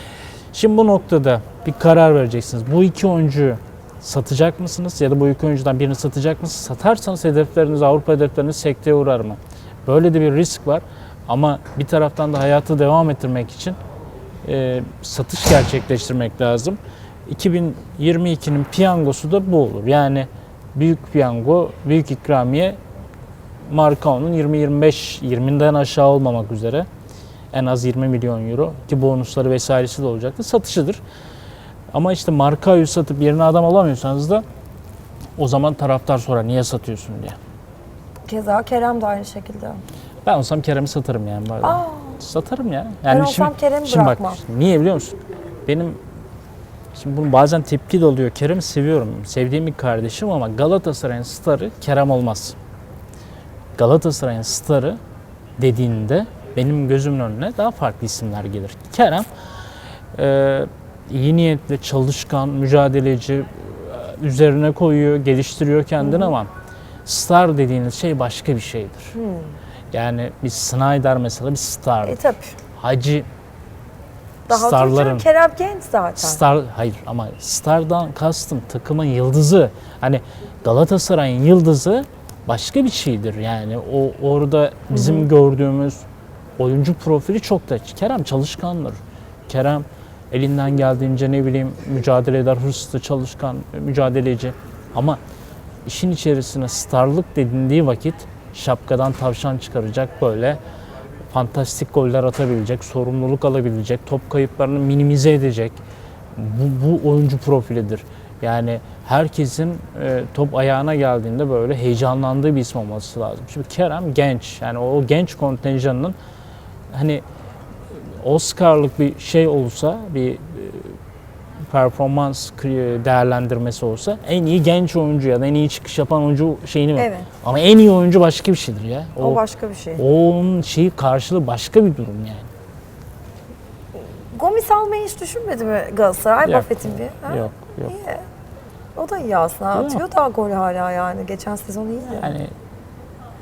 Şimdi bu noktada bir karar vereceksiniz. Bu iki oyuncuyu satacak mısınız ya da bu iki oyuncudan birini satacak mısınız? Satarsanız hedefleriniz Avrupa hedefleriniz sekteye uğrar mı? Böyle de bir risk var ama bir taraftan da hayatı devam ettirmek için e, satış gerçekleştirmek lazım. 2022'nin piyangosu da bu olur. Yani büyük piyango, büyük ikramiye Markao'nun 20-25, 20'den aşağı olmamak üzere en az 20 milyon euro ki bonusları vesairesi de olacaktı satışıdır. Ama işte Markao'yu satıp yerine adam alamıyorsanız da o zaman taraftar sorar niye satıyorsun diye. Keza Kerem de aynı şekilde. Ben olsam Kerem'i satarım yani. Böyle. Aa, Satarım ya. Ben olsam Kerem'i şimdi bırakmam. Bak, niye biliyor musun? Benim şimdi bunu bazen tepki de oluyor. Kerem'i seviyorum. Sevdiğim bir kardeşim ama Galatasaray'ın starı Kerem olmaz. Galatasaray'ın starı dediğinde benim gözümün önüne daha farklı isimler gelir. Kerem e, iyi niyetli, çalışkan, mücadeleci, e, üzerine koyuyor, geliştiriyor kendini ama star dediğiniz şey başka bir şeydir. Yani bir Snyder mesela bir star. E tabii. Hacı Daha Starların. Kerem genç zaten. Star hayır ama Star'dan kastım takımın yıldızı. Hani Galatasaray'ın yıldızı başka bir şeydir. Yani o orada bizim gördüğümüz oyuncu profili çok da Kerem çalışkandır. Kerem elinden geldiğince ne bileyim mücadele eder, hırslı, çalışkan, mücadeleci. Ama işin içerisine starlık dediği vakit şapkadan tavşan çıkaracak böyle fantastik goller atabilecek, sorumluluk alabilecek, top kayıplarını minimize edecek. Bu, bu oyuncu profilidir. Yani herkesin e, top ayağına geldiğinde böyle heyecanlandığı bir isim olması lazım. Şimdi Kerem genç. Yani o genç kontenjanının hani Oscar'lık bir şey olsa, bir e, performans değerlendirmesi olsa en iyi genç oyuncu ya da en iyi çıkış yapan oyuncu şeyini Evet. Ama en iyi oyuncu başka bir şeydir ya. O, başka bir şey. onun şeyi karşılığı başka bir durum yani. Gomis almayı hiç düşünmedi mi Galatasaray? Buffett'in bir. ha? Yok yok. İyi. O da iyi aslında. Yok. Atıyor daha gol hala yani. Geçen sezon iyiydi. Yani